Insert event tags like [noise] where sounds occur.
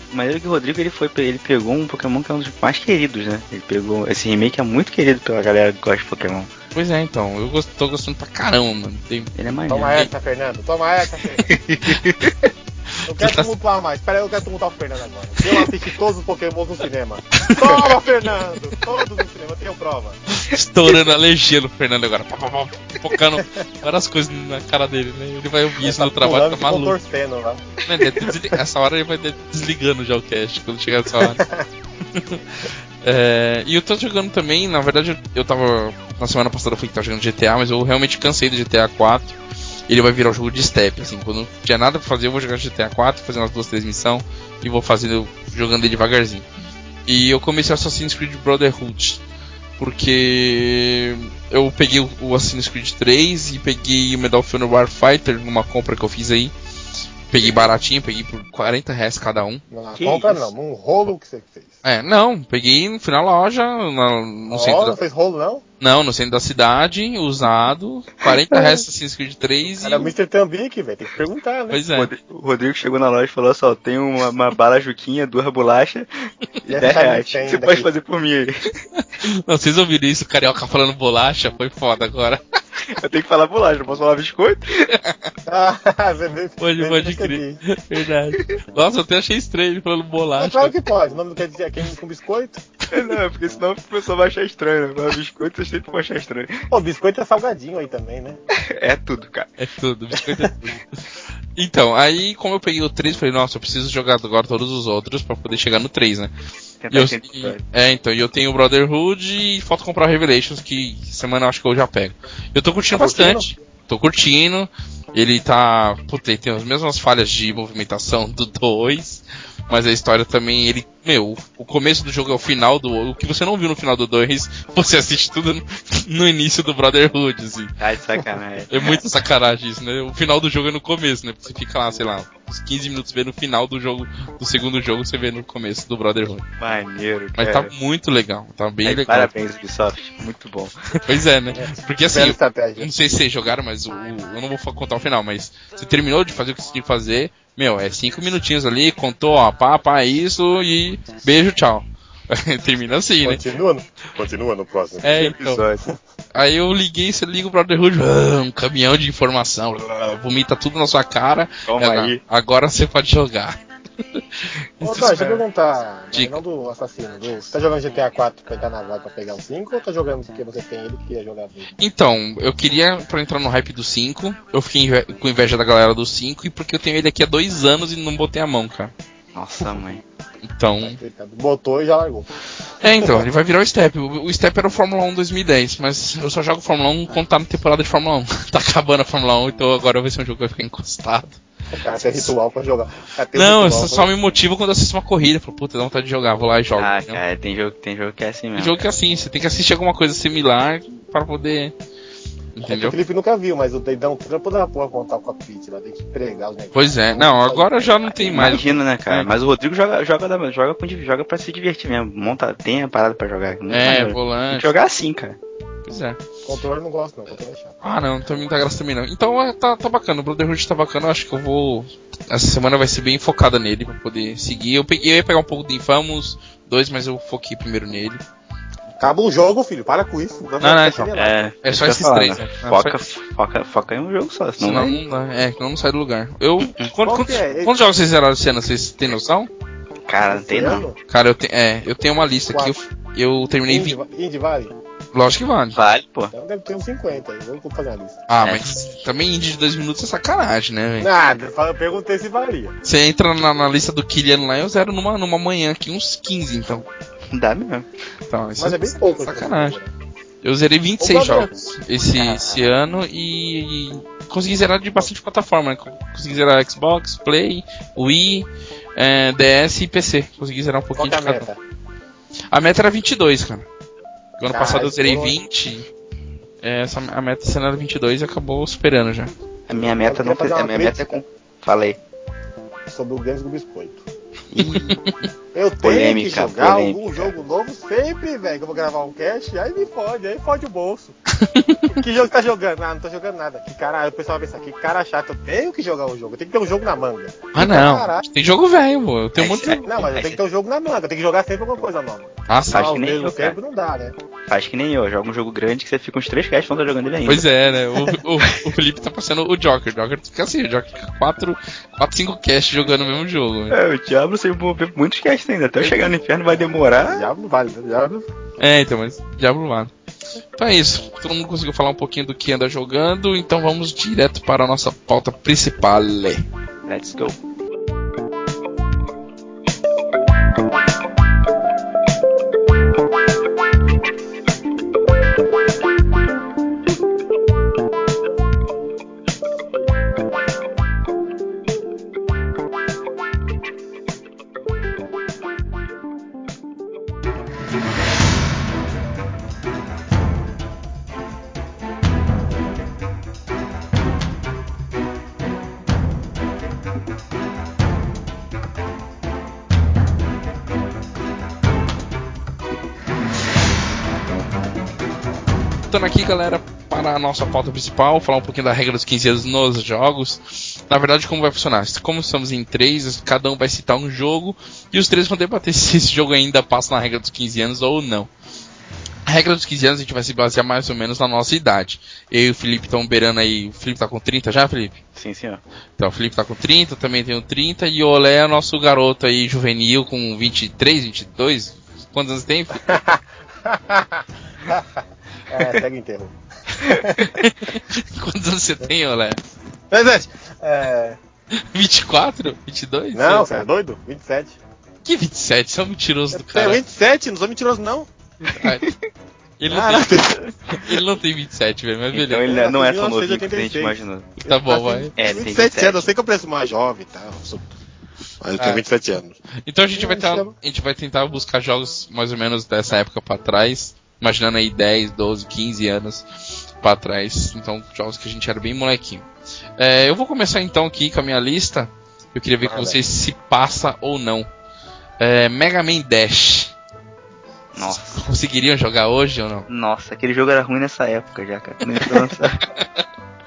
Mas é que o Rodrigo ele foi, ele pegou um Pokémon que é um dos mais queridos, né? Ele pegou. Esse remake é muito querido pela galera que gosta de Pokémon. Pois é, então. Eu gost- tô gostando pra caramba, mano. Tem- Ele é maneiro. Toma essa, Fernando. Toma essa, Fernando. [laughs] Eu quero tumultuar mais. Pera aí, eu quero tumultuar o Fernando agora. Eu assisti todos os Pokémon no cinema. Toma, Fernando! Todos no cinema, tenho prova. Estourando a alergia no Fernando agora. Pá, pá, pá, Focando várias coisas na cara dele, né? Ele vai ouvir isso no trabalho, tá Pulando, ficou maluco. torcendo lá. Né, ele deve desli- Essa hora ele vai de- desligando já o cast quando chegar nessa hora. É, e eu tô jogando também, na verdade eu, eu tava. Na semana passada eu falei que tava jogando GTA, mas eu realmente cansei do GTA 4. Ele vai virar um jogo de step, assim, quando não tiver nada pra fazer, eu vou jogar GTA 4, fazer umas duas, três missões e vou fazendo jogando ele devagarzinho. E eu comecei Assassin's Creed Brotherhood. Porque eu peguei o- o Assassin's Creed 3 e peguei o Medal of Honor Warfighter numa compra que eu fiz aí. Peguei baratinho, peguei por 40 reais cada um. Não, Que compra isso? não, um rolo que você fez. É, não, peguei no final da loja, na- no, Ó, centro não da, fez rolo não? não, no centro da cidade, usado, [laughs] 40 reais Assassin's Creed 3 Era o e... Mr. Tambique, velho. Tem que perguntar, né? Pois O é, Rodrigo- O Rodrigo chegou na loja e falou só, tem uma, uma bala juquinha, duas [laughs] bolachas e E essa 10 reais. tem Você daqui. pode fazer por mim aí. não, vocês ouviram isso, o Carioca falando bolacha, foi foda agora. Eu tenho que falar bolacha, não posso falar biscoito. Ah, [laughs] você vê, [laughs] Pode, vê- pode percebi. crer. [laughs] Verdade. Nossa, eu até achei estranho ele falando Não, bolacha. claro que pode. O nome não quer dizer quem com biscoito. Não, porque senão o pessoal vai achar estranho, né? Falar biscoito, vocês sempre vão achar estranho. Pô, biscoito é salgadinho aí também, né? É tudo, cara. É tudo, biscoito é tudo. Então, aí como eu peguei o 3, falei, nossa, eu preciso jogar agora todos os outros pra poder chegar no 3, né? E Tentar eu, entender. e- é, então, e eu tenho o Brotherhood e falta comprar o Revelations, que semana eu acho que eu já pego. Eu tô curtindo Tá curtindo? bastante. Tô curtindo. Ele tá. Puta, ele tem as mesmas falhas de movimentação do 2. Mas a história também, ele. Meu, o começo do jogo é o final do. O que você não viu no final do 2, você assiste tudo no, no início do Brotherhood, assim. Tá de [laughs] sacanagem. É muito sacanagem isso, né? O final do jogo é no começo, né? Você fica lá, sei lá, uns 15 minutos vê no final do jogo, do segundo jogo, você vê no começo do Brotherhood. Maneiro, Mas cara. tá muito legal, tá bem Aí, legal. parabéns, Ubisoft. Muito bom. Pois é, né? Porque assim, Bela eu estratégia. não sei se vocês jogaram, mas o, o- eu não vou fa- contar o final, mas você terminou de fazer o que você tinha que fazer, meu, é cinco minutinhos ali, contou, ó, pá, pá, isso e beijo, tchau. [laughs] Termina assim, né? [laughs] Continua, no- continua no próximo. É, então. Episódio. Aí eu liguei, você liga o Brotherhood, ah, um caminhão de informação, ah, vomita tudo na sua cara. Toma Ela, aí. Agora você pode jogar. Ô, Dó, deixa eu perguntar, mas Dica. não do assassino, do... Você tá jogando GTA 4 pra entrar na vaga pra pegar o 5 ou tá jogando porque você tem ele que queria jogar mesmo? Então, eu queria pra entrar no hype do 5. Eu fiquei inve- com inveja da galera do 5 e porque eu tenho ele aqui há dois anos e não botei a mão, cara. Nossa, mãe. Então. Botou e já largou. É, então, ele vai virar o Step. O o Step era o Fórmula 1 2010, mas eu só jogo Fórmula 1 quando tá na temporada de Fórmula 1. [laughs] tá acabando a Fórmula 1, então agora vai ser um jogo que vai ficar encostado. O cara tem ritual pra jogar. O cara tem não, eu ritual só, pra- só me motivo quando eu assisto uma corrida. Falo, puta, dá vontade de jogar, vou lá e jogo. Ah, entendeu? cara, tem jogo, tem jogo que é assim né? Tem mesmo. jogo que é assim, você tem que assistir alguma coisa similar pra poder. É que o Entendeu? Felipe nunca viu, mas o dedão trampo da porra contar com a Pit, ela tem que pregar os negócios. Pois é, não, agora já não tem mais. Imagina, né, cara? É. Mas o Rodrigo joga, joga, da- joga, com- joga pra se divertir mesmo. Monta, tem a parada pra jogar. Muito É, maneiro. Tem que volante, jogar assim, cara. pois é. Controle eu não gosto, não, controle é chato. Ah, não, não tem muita graça também não. Então é, tá, tá bacana, o Brotherhood tá bacana, eu acho que eu vou. Essa semana vai ser bem focada nele pra poder seguir. Eu, peguei, eu ia pegar um pouco do Infamous 2, mas eu foquei primeiro nele. Acaba o jogo, filho, para com isso. Não, não, então, É, É isso só que eu ia esses falar, três, né? né? É Foca, foca, foca em um jogo só, senão. Senão vai- não dá. É, senão não sai do lugar. Eu. Quanto, Qual quantos, que é? quantos jogos vocês zeraram cena? Vocês têm noção? Cara, não tem não. Cara, eu, te, é, eu tenho uma lista aqui. Eu, eu terminei 20. Indy vale? Lógico que vale. Vale, pô. Então deve ter uns 50 aí, vou fazer a lista. Ah, É. mas também indie de dois minutos é sacanagem, né, velho? Nada, eu perguntei se valia. Você entra na, na lista do Kylian lá, eu zero numa, numa manhã aqui, uns 15, então. Dá mesmo. então isso Mas é bem pouco. Sacanagem. Eu zerei 26 Ô, Gabriel. jogos esse, esse ano e, e consegui zerar de bastante plataforma. né? Consegui zerar Xbox, Play, Wii, eh, DS e PC. Consegui zerar um Qual pouquinho que é a de cada. meta? um. A meta era 22, cara. O ano Caralho, passado eu zerei boa. 20. eh, Essa, a meta sendo era 22 e acabou superando já. A minha meta Eu não queria fazer a minha uma meta é crítica. com. Falei. [laughs] Sobre o Games do Biscoito. Eu tenho Polêmica, que jogar polêmica. algum jogo novo sempre, velho. Que eu vou gravar um cast, aí me fode, aí fode [laughs] o bolso. que jogo tá jogando? Ah, não tô jogando nada. Que cara, aí o pessoal vai pensar, que cara chato, eu tenho que jogar um jogo, eu tenho que ter um jogo na manga. Ah, não. Caralho. É, Tem jogo velho, pô. Eu tenho um monte de... Não, mas eu tenho que ter um jogo na manga, eu tenho que jogar sempre alguma coisa nova. Nossa, Acho Ah, que o nem mesmo eu, cara. tempo não dá, né? Acho que nem eu, joga um jogo grande que você fica uns três caras falando jogando ele ainda. Pois é, né? O, o- o Felipe tá passando o Joker. O Joker fica assim, o Joker fica 4, 5 casts jogando o mesmo jogo. né? É, o Diablo você envolveu muitos casts ainda. Até eu chegar no inferno vai demorar. Já não vale, já não É, então, mas Diablo lá. Então é isso. Todo mundo conseguiu falar um pouquinho do que anda jogando, então vamos direto para a nossa pauta principal. Let's go. Voltando aqui, galera, para a nossa pauta principal, falar um pouquinho da regra dos 15 anos nos jogos. Na verdade, como vai funcionar? Como estamos em três, cada um vai citar um jogo e os três vão debater [laughs] se esse jogo ainda passa na regra dos 15 anos ou não. A regra dos 15 anos a gente vai se basear mais ou menos na nossa idade. Eu e o Felipe estão beirando aí. O Felipe tá com 30 já, Felipe? Sim, senhor. Então, o Felipe tá com 30, eu também tenho 30, e o Olé é o nosso garoto aí, juvenil, com 23, 22. Quantos anos tem? Felipe? [laughs] é, [laughs] segue o enterro. Quantos anos você tem, Olé? Presente! É... 24? 22? Não, você Sei lá. é doido? 27. Que 27? Você é um mentiroso do Eu tenho cara. 27, não sou mentiroso, não. Ele não, Caraca, tem, ele não tem 27, velho, mas Então beleza. ele não- não é tão 1986. novinho que a gente imaginou. Tá bom, eu vai. tenho É, tem 27, 27. anos, eu sei que eu pareço mais jovem e tal. eu sou- Mas eu tenho Ah. 27 anos. Então a gente, vai Não, tentar, chama. a gente vai tentar buscar jogos mais ou menos dessa época pra trás. Imaginando aí 10, 12, 15 anos pra trás. Então, jogos que a gente era bem molequinho. É, eu vou começar então aqui com a minha lista. Eu queria ver com Manda. vocês se passa ou não. É, Mega Man Dash. [laughs] Nossa. Conseguiriam jogar hoje [laughs] ou não? Nossa, aquele jogo era ruim nessa época já, cara. Quando ele foi [laughs] lançado.